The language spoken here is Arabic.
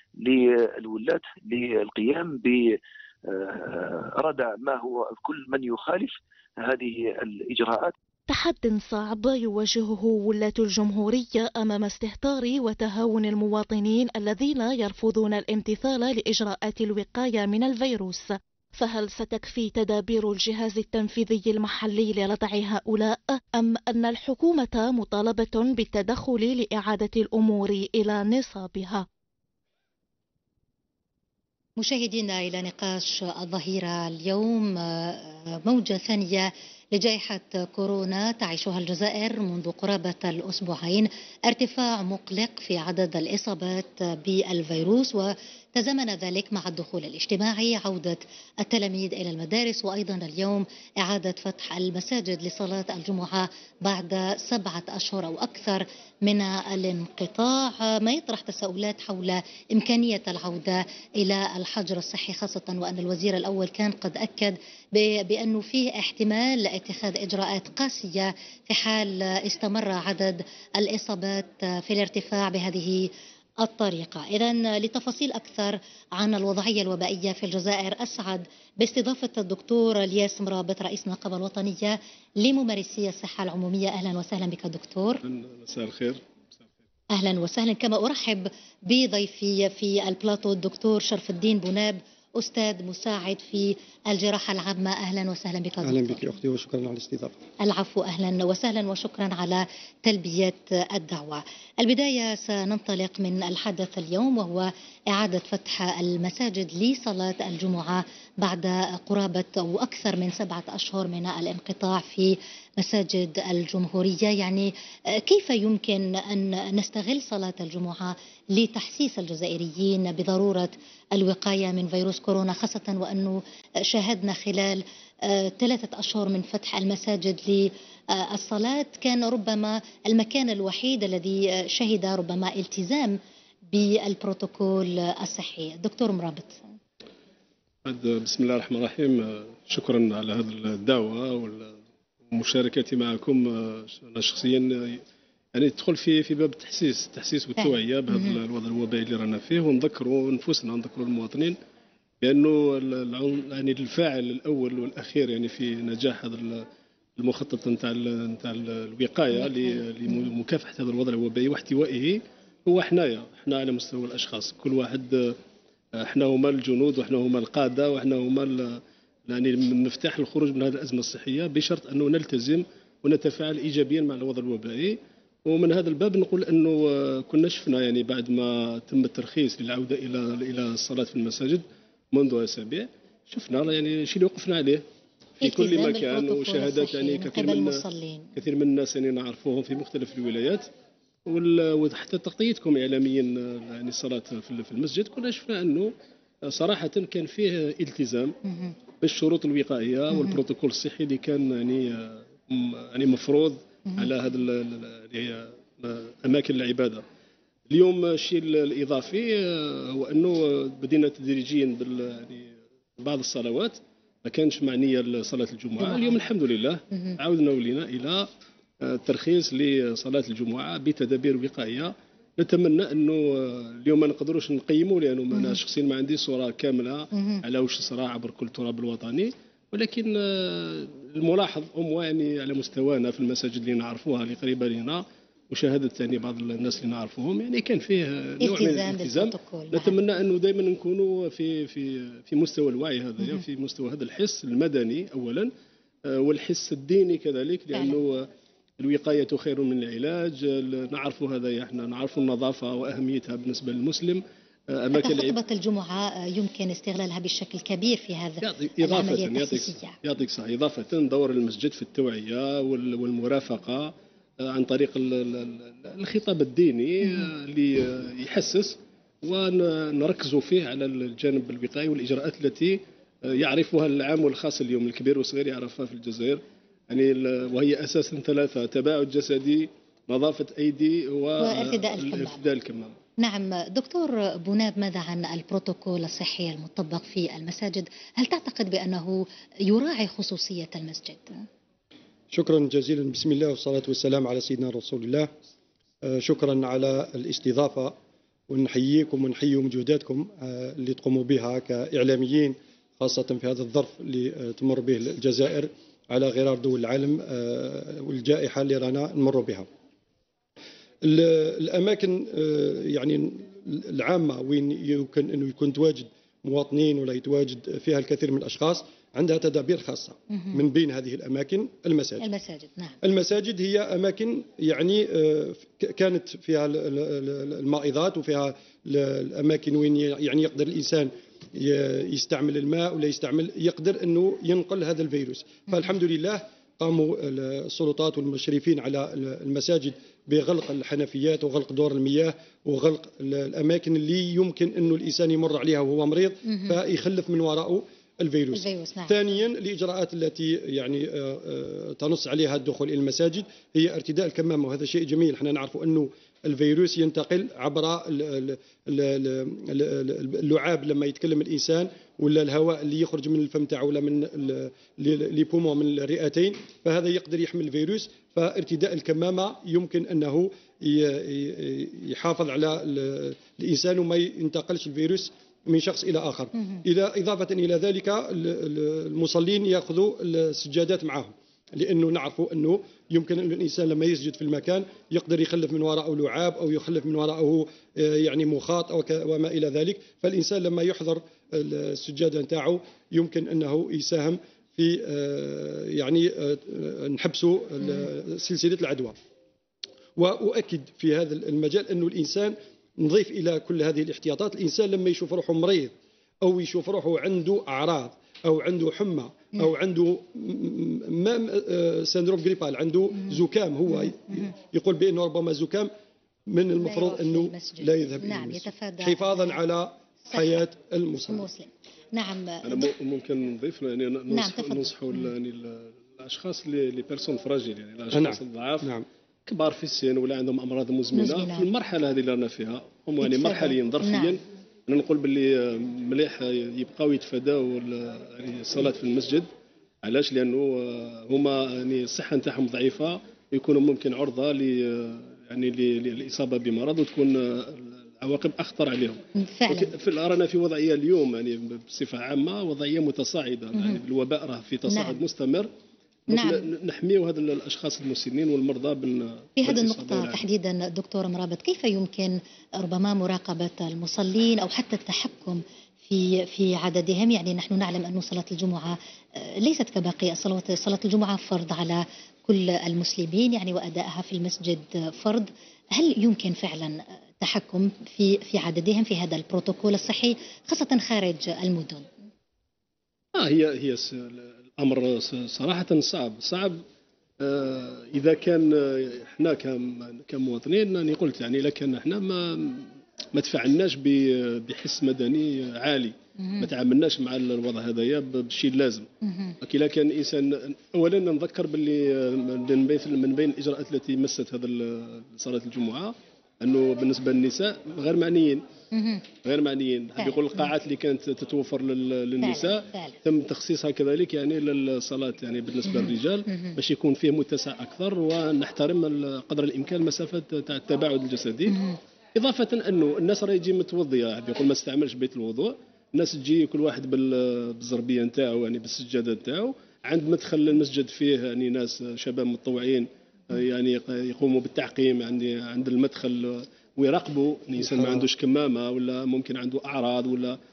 للولاة للقيام ب ردع ما هو كل من يخالف هذه الإجراءات. تحد صعب يواجهه ولاة الجمهورية أمام استهتار وتهاون المواطنين الذين يرفضون الامتثال لإجراءات الوقاية من الفيروس. فهل ستكفي تدابير الجهاز التنفيذي المحلي لردع هؤلاء؟ أم أن الحكومة مطالبة بالتدخل لإعادة الأمور إلى نصابها؟ مشاهدينا إلى نقاش الظهيرة اليوم. موجة ثانية. لجائحة كورونا تعيشها الجزائر منذ قرابة الأسبوعين. ارتفاع مقلق في عدد الإصابات بالفيروس و تزامن ذلك مع الدخول الاجتماعي. عودة التلاميذ إلى المدارس وأيضا اليوم إعادة فتح المساجد لصلاة الجمعة بعد سبعة أشهر أو أكثر من الانقطاع. ما يطرح تساؤلات حول إمكانية العودة إلى الحجر الصحي خاصة وأن الوزير الأول كان قد أكد بأنه فيه احتمال اتخاذ إجراءات قاسية في حال استمر عدد الإصابات في الارتفاع بهذه الطريقة. إذا لتفاصيل أكثر عن الوضعية الوبائية في الجزائر أسعد باستضافة الدكتور الياس مرابط رئيس النقابة الوطنية لممارسي الصحة العمومية. أهلا وسهلا بك دكتور. مساء الخير أهلا وسهلا. كما أرحب بضيفي في البلاطو الدكتور شرف الدين بوناب أستاذ مساعد في الجراحة العامة. أهلا وسهلا بك أهلا بك أختي وشكرا على الاستضافة. العفو أهلا وسهلا وشكرا على تلبية الدعوة. البداية سننطلق من الحدث اليوم وهو إعادة فتح المساجد لصلاة الجمعة بعد قرابة أو أكثر من سبعة أشهر من الانقطاع في مساجد الجمهورية. يعني كيف يمكن أن نستغل صلاة الجمعة لتحسيس الجزائريين بضرورة الوقاية من فيروس كورونا خاصة وأنه شاهدنا خلال ثلاثة أشهر من فتح المساجد للصلاة كان ربما المكان الوحيد الذي شهد ربما التزام بالبروتوكول الصحي. دكتور مرابط. بسم الله الرحمن الرحيم. شكرا على هذه الدعوة ومشاركتي معكم. أنا شخصيا يعني تدخل في في باب التحسيس التحسيس والتوعية بهذا الوضع الوبائي اللي رانا فيه. ونذكروا نفوسنا نذكروا المواطنين بأنه يعني الفاعل الأول والأخير يعني في نجاح هذا المخطط نتاع نتاع الوقاية لمكافحة هذا الوضع الوبائي واحتوائه هو حنايا. حنا على مستوى الأشخاص. كل واحد إحنا هما الجنود وإحنا هما القادة وإحنا هما يعني مفتاح الخروج من هذه الأزمة الصحية بشرط أنه نلتزم ونتفاعل ايجابيا مع الوضع الوبائي. ومن هذا الباب نقول أنه كنا شفنا يعني بعد ما تم الترخيص للعودة إلى إلى الصلاة في المساجد منذ أسابيع شفنا يعني الشيء اللي وقفنا عليه. في كل مكان وشهادات يعني كثير من كثير من الناس يعني نعرفوهم في مختلف الولايات. وحتى تغطيتكم اعلاميا يعني الصلاه في المسجد كنا شفنا أنه صراحة كان فيه التزام بالشروط الوقائية والبروتوكول الصحي اللي كان يعني يعني مفروض على هذا أماكن العبادة. اليوم الشيء الإضافي هو أنه بدينا تدريجيا بال يعني بعض الصلوات ما كانش معنية صلاه الجمعة. اليوم الحمد لله عاودنا ولينا إلى الترخيص لصلاة الجمعة بتدابير وقائية. نتمنى أنه اليوم ما نقدروش نقيموا لأنه أنا شخصيا ما عندي صورة كاملة على واش صرا عبر كل التراب الوطني. ولكن الملاحظ هو يعني على مستوانا في المساجد اللي نعرفوها اللي قريبة لنا وشاهدت ثاني بعض الناس اللي نعرفوهم يعني كان فيه نوع من الالتزام نتمنى أنه دائما نكونوا في في في مستوى الوعي هذا يعني في مستوى هذا الحس المدني اولا والحس الديني كذلك لأنه الوقاية خير من العلاج. نعرف هذا إحنا نعرف النظافة وأهميتها بالنسبة للمسلم. اماكن خطبة الجمعة يمكن استغلالها بشكل كبير في هذا إضافة يعطيك يعطيك صح إضافة دور المسجد في التوعية والمرافقة عن طريق الخطاب الديني اللي يحسس ونركزوا فيه على الجانب الوقائي والإجراءات التي يعرفها العام والخاص اليوم. الكبير والصغير يعرفها في الجزائر. يعني وهي أساسا ثلاثة تباعد جسدي نظافة أيدي وارتداء الكمام نعم دكتور بوناب ماذا عن البروتوكول الصحي المطبق في المساجد؟ هل تعتقد بأنه يراعي خصوصية المسجد؟ شكرا جزيلا. بسم الله والصلاة والسلام على سيدنا رسول الله. آه، شكرا على الاستضافة. ونحييكم ونحيي مجهوداتكم آه، اللي تقوموا بها كإعلاميين خاصة في هذا الظرف اللي تمر به الجزائر. على غرار دول العالم والجائحة اللي رانا نمر بها. الأماكن يعني العامة وين يمكن أنه يكون تواجد مواطنين ولا يتواجد فيها الكثير من الأشخاص عندها تدابير خاصة من بين هذه الأماكن المساجد. المساجد نعم. المساجد هي أماكن يعني آه، كانت فيها المائضات وفيها الأماكن وين يعني يقدر الإنسان يستعمل الماء ولا يستعمل يقدر أنه ينقل هذا الفيروس. فالحمد لله قاموا السلطات والمشرفين على المساجد بغلق الحنفيات وغلق دور المياه وغلق الأماكن اللي يمكن إنه الإنسان يمر عليها وهو مريض فيخلف من وراءه. الفيروس, الفيروس نعم. ثانيا الاجراءات التي يعني آه، آه، تنص عليها الدخول إلى المساجد هي ارتداء الكمامه وهذا شيء جميل. إحنا نعرف أنه الفيروس ينتقل عبر اللعاب لما يتكلم الإنسان ولا الهواء اللي يخرج من الفم تاعو ولا من لي بومو من الرئتين فهذا يقدر يحمل الفيروس. فارتداء الكمامة يمكن أنه يحافظ على الإنسان وما ينتقلش الفيروس من شخص إلى آخر. إلى إضافة إلى ذلك المصلين ياخذوا السجادات معهم لأنه نعرفوا أنه يمكن أن الإنسان لما يسجد في المكان يقدر يخلف من وراءه لعاب أو يخلف من وراءه آه، يعني مخاط أو وما إلى ذلك. فالإنسان لما يحضر السجادة نتاعو يمكن أنه يساهم في آه، يعني آه، نحبسوا سلسلة العدوى. وأؤكد في هذا المجال انه الإنسان نضيف إلى كل هذه الاحتياطات. الإنسان لما يشوف روحه مريض أو يشوف روحه عنده أعراض أو عنده حمى أو عنده ما آه، سندروم جريبال عنده زكام هو يقول بأنه ربما زكام من المفروض أنه لا يذهب نعم يتفادى. حفاظا على حياة المسلم. المسلم. نعم. أنا ممكن نضيف يعني نعم ننصحوا يعني الأشخاص اللي لي بيرسون فراجيل يعني الأشخاص نعم. الضعاف. نعم. كبار في السن ولا عندهم أمراض مزمنة, مزمنة. في المرحلة هذه اللي رانا فيها هم يعني مرحليا ظرفيا نعم. أنا نقول باللي مليح يبقاو يتفاداو يعني الصلاة في المسجد. علاش؟ لأنه هما يعني الصحة نتاعهم ضعيفة يكونوا ممكن عرضة ل يعني للإصابة بمرض وتكون العواقب أخطر عليهم. فعلا. في رانا في وضعية اليوم يعني بصفة عامة وضعية متصاعدة. يعني الوباء راه في تصاعد نعم. مستمر. نعم. نحميو هذا الأشخاص المسنين والمرضى بال في هذه النقطة تحديدا دكتور مرابط كيف يمكن ربما مراقبة المصلين أو حتى التحكم في في عددهم؟ يعني نحن نعلم أن صلاة الجمعة آه، ليست كباقي الصلوات صلاة الجمعة فرض على كل المسلمين يعني وأدائها في المسجد فرض. هل يمكن فعلا تحكم في في عددهم في هذا البروتوكول الصحي خاصة خارج المدن؟ آه هي هي الامر صراحة صعب. صعب آه، إذا كان إحنا كمواطنين أنا قلت يعني اذا كان إحنا ما ما تفاعلناش بحس مدني عالي. ما تعاملناش مع الوضع هذايا بالشيء اللازم لكن كان الانسان اولا نذكر باللي من بين الإجراءات التي مست هذا صلاة الجمعة. أنه بالنسبة للنساء غير معنيين. غير معنيين. يقول القاعات اللي كانت تتوفر للنساء تم تخصيصها كذلك يعني للصلاة يعني بالنسبة للرجال باش يكون فيه متسع أكثر ونحترم قدر الإمكان المسافة تاع التباعد الجسدي. إضافة أنه الناس راهي تجي متوضية. يقول ما استعملش بيت الوضوء. الناس تجي كل واحد بالزربية نتاعو يعني بالسجادة نتاعو. عند مدخل المسجد فيه يعني ناس شباب متطوعين يعني يقوموا بالتعقيم عند عند المدخل ويراقبوا الإنسان ما عندوش كمامة ولا ممكن عنده أعراض ولا